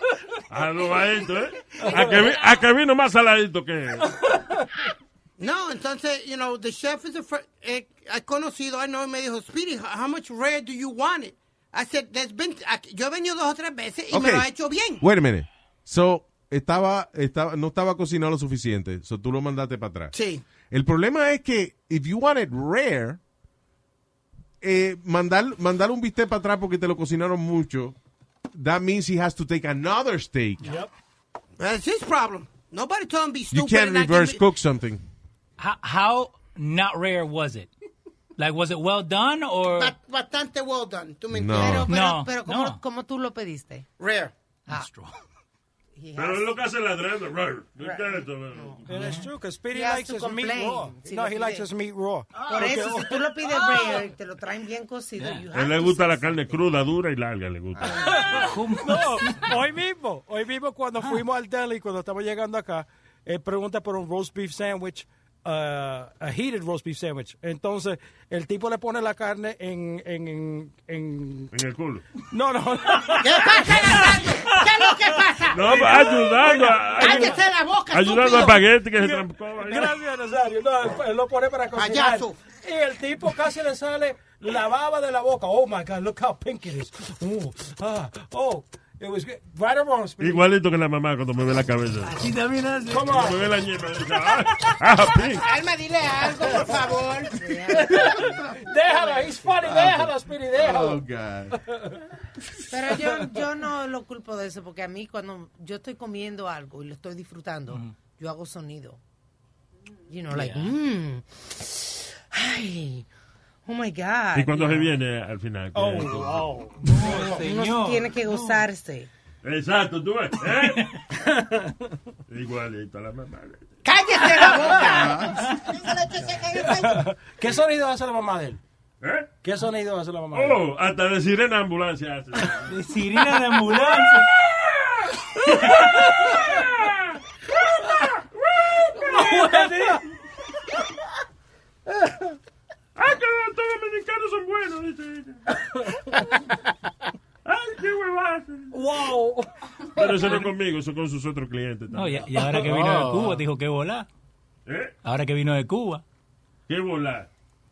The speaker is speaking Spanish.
A lo bajito, ¿eh? A que, vi- a que vino más saladito que él. No, entonces, you know, the chef is a fr- eh, ha conocido, I know, y me dijo, Speedy, how- how much rare do you want it? I said, there's been, aquí- yo he venido dos o tres veces y me Ok. lo ha hecho bien. Wait a minute. So, estaba, estaba, no estaba cocinado lo suficiente. So, tú lo mandaste para atrás. Sí. El problema es que, if you want it rare, eh, mandar, mandar un bistec para atrás porque te lo cocinaron mucho, that means he has to take another steak. That's his problem. Nobody told him be stupid. You can't and not give reverse me- cook something. How, how not rare was it? Like, was it well done or? Bastante well done. Tú me No. entiendes. Pero- pero- No, pero ¿Cómo, cómo tú lo pediste? Rare. Ah. Pero es lo que hace ladrando. Rar. ¿Qué es esto, mano? And it's true, because Speedy He has likes to his meat complain. raw. Si no, lo he pide. likes his meat raw. Por eso, si tú lo pides Ah. rare y te lo traen bien cocido, you A él have le to Ah. gusta la carne cruda, dura y larga, le gusta. No, hoy mismo, hoy mismo cuando Ah. fuimos al deli, cuando estamos llegando acá, él pregunta por un roast beef sandwich, uh, a heated roast beef sandwich. Entonces, el tipo le pone la carne en... En, en, en... el culo. No, no. ¿Qué pasa, Nazario? ¿Qué es lo que pasa? No, pues, va ayudando a- Cállese la boca, Ayudando a estúpido. Spaghetti que se trampó. Gracias, Nazario. No, él- él lo pone para cocinar. Payaso. Y el tipo casi le sale la baba de la boca. Oh, my God, look how pink it is. Ooh, ah, oh, it was good. Right or wrong, Speedy? Igualito que la mamá cuando mueve la cabeza. Y también hace. Come on. Mueve la ñema. Ah, pin. Alma, dile algo, por favor. Déjala, he's funny, déjala, Speedy, déjala. Ah, Oh, God. Pero yo, yo no lo culpo de eso, porque a mí cuando yo estoy comiendo algo y lo estoy disfrutando, yo hago sonido. You know, like, Yeah. mm, ay, oh my God. Y cuando you se know. viene al final. que- Oh, wow. Uno- Uno señor. tiene que gozarse. Exacto, tú ves. ¿eh? Igualito a la mamá. ¡Cállese la boca! ¿Qué sonido hace la mamá de él? ¿Eh? ¿Qué sonido hace la mamá de él? Oh, hasta de sirena de ambulancia hace. De sirena de ambulancia. ¡Ah, que los dominicanos son buenos! dice ella. ¡Ay, qué huevada! ¡Wow! Pero eso no es conmigo, eso es con sus otros clientes. No, y, también. Oh. y ahora que vino de Cuba, dijo que volá. ¿Eh? Ahora que vino de Cuba. ¿Qué volar?